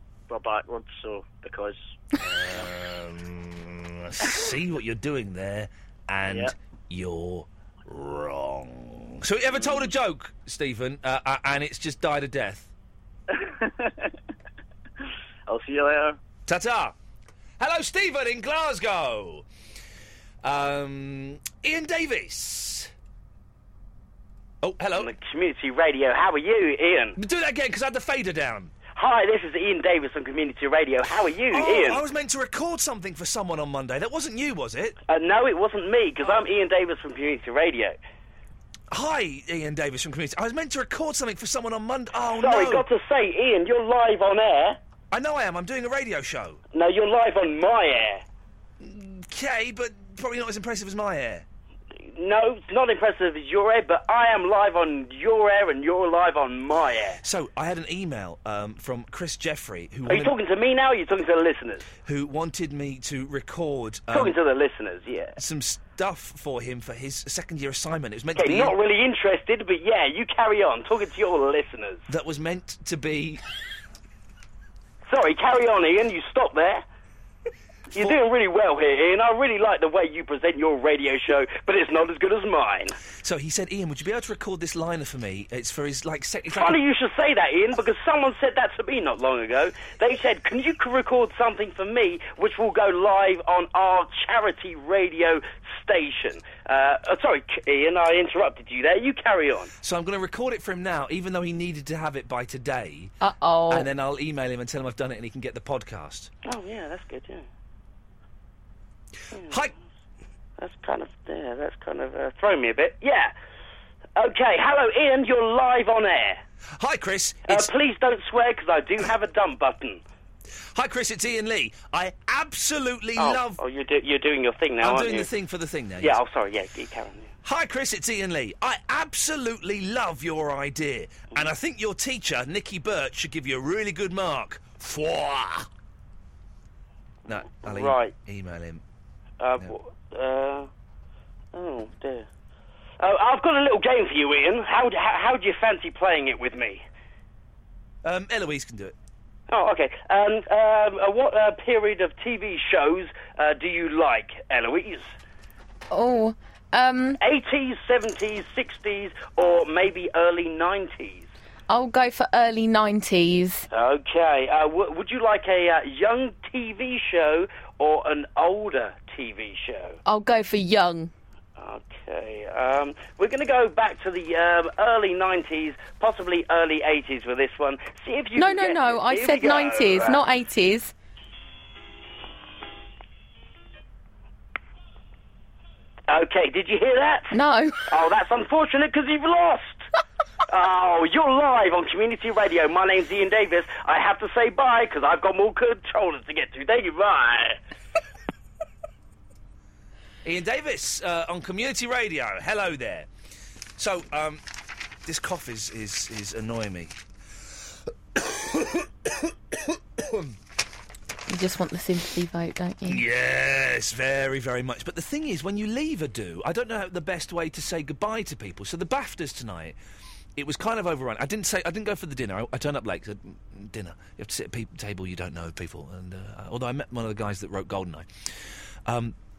we're backwards. So because Um, I see what you're doing there, and Yeah. you're wrong. So, you ever told a joke, Stephen, uh, uh, and it's just died a death? I'll see you later. Ta ta! Hello, Stephen in Glasgow! Um, Ian Davis. Oh, hello. Community Radio. How are you, Ian? Do that again, because I had the fader down. Hi, this is Ian Davis on Community Radio. How are you, Oh, Ian? I was meant to record something for someone on Monday. That wasn't you, was it? Uh, no, it wasn't me, because I'm Ian Davis from Community Radio. Hi, Ian Davis from Community. I was meant to record something for someone on Monday. Oh, Sorry, no. got to say, Ian, you're live on air. I know I am. I'm doing a radio show. No, you're live on my air. Okay, but probably not as impressive as my air. No, it's not impressive as your air, but I am live on your air and you're live on my air. So I had an email um, from Chris Jeffrey who Are wanted, you talking to me now or are you talking to the listeners? who wanted me to record um, talking to the listeners, yeah. some stuff for him for his second year assignment. It was meant to Okay, be not really interested, but yeah, you carry on, talking to your listeners. that was meant to be. Sorry, carry on, Ian, you stop there. You're doing really well here, Ian. I really like the way you present your radio show, but it's not as good as mine. So he said, Ian, would you be able to record this liner for me? It's for his like. Sec- it's like Funny you should say that, Ian, because someone said that to me not long ago. They said, "Can you c- record something for me, which will go live on our charity radio station?" Uh, oh, sorry, K- Ian, I interrupted you there. You carry on. So I'm going to record it for him now, even though he needed to have it by today. Uh oh. And then I'll email him and tell him I've done it, and he can get the podcast. Oh yeah, that's good. Yeah. Hi. That's kind of yeah. That's kind of uh, thrown me a bit. Yeah. Okay. Hello, Ian. You're live on air. Hi, Chris. Uh, please don't swear because I do have a dump button. Hi, Chris. It's Ian Lee. I absolutely oh, love. Oh, you're, do- you're doing your thing now, I'm aren't doing you? the thing for the thing now. Yeah. yes. Oh, sorry. Yeah. You carry on. Hi, Chris. It's Ian Lee. I absolutely love your idea, and I think your teacher, Nikki Burt, should give you a really good mark. Fwa. No, I'll e- Right. email him. Uh, w- uh, oh dear. Oh, I've got a little game for you, Ian. How do, how, how do you fancy playing it with me? Um, Eloise can do it. Oh, okay. Um, um, uh, what uh, period of TV shows uh, do you like, Eloise? Oh. Um, 80s, 70s, 60s, or maybe early 90s? I'll go for early 90s. Okay. Uh, w- would you like a uh, young TV show or an older TV show? I'll go for young. Okay. Um, we're going to go back to the um, early 90s, possibly early 80s with this one. See if you no, can no, get no. it. I Here we said go. 90s, not 80s. Okay, did you hear that? No. Oh, that's unfortunate because you've lost. oh, you're live on community radio. My name's Ian Davis. I have to say bye because I've got more controllers to get to. Thank you. Bye. Ian Davis uh, on Community Radio. Hello there. So, um, this cough is, is, is annoying me. You just want the sympathy vote, don't you? Yes, very, very much. But the thing is, when you leave a do, I don't know how- the best way to say goodbye to people. So the BAFTAs tonight, it was kind of overrun. I didn't say I didn't go for the dinner. I, I turned up late. 'cause I- mm, dinner. You have to sit at a peop table you don't know people. And uh, although I met one of the guys that wrote Goldeneye, um,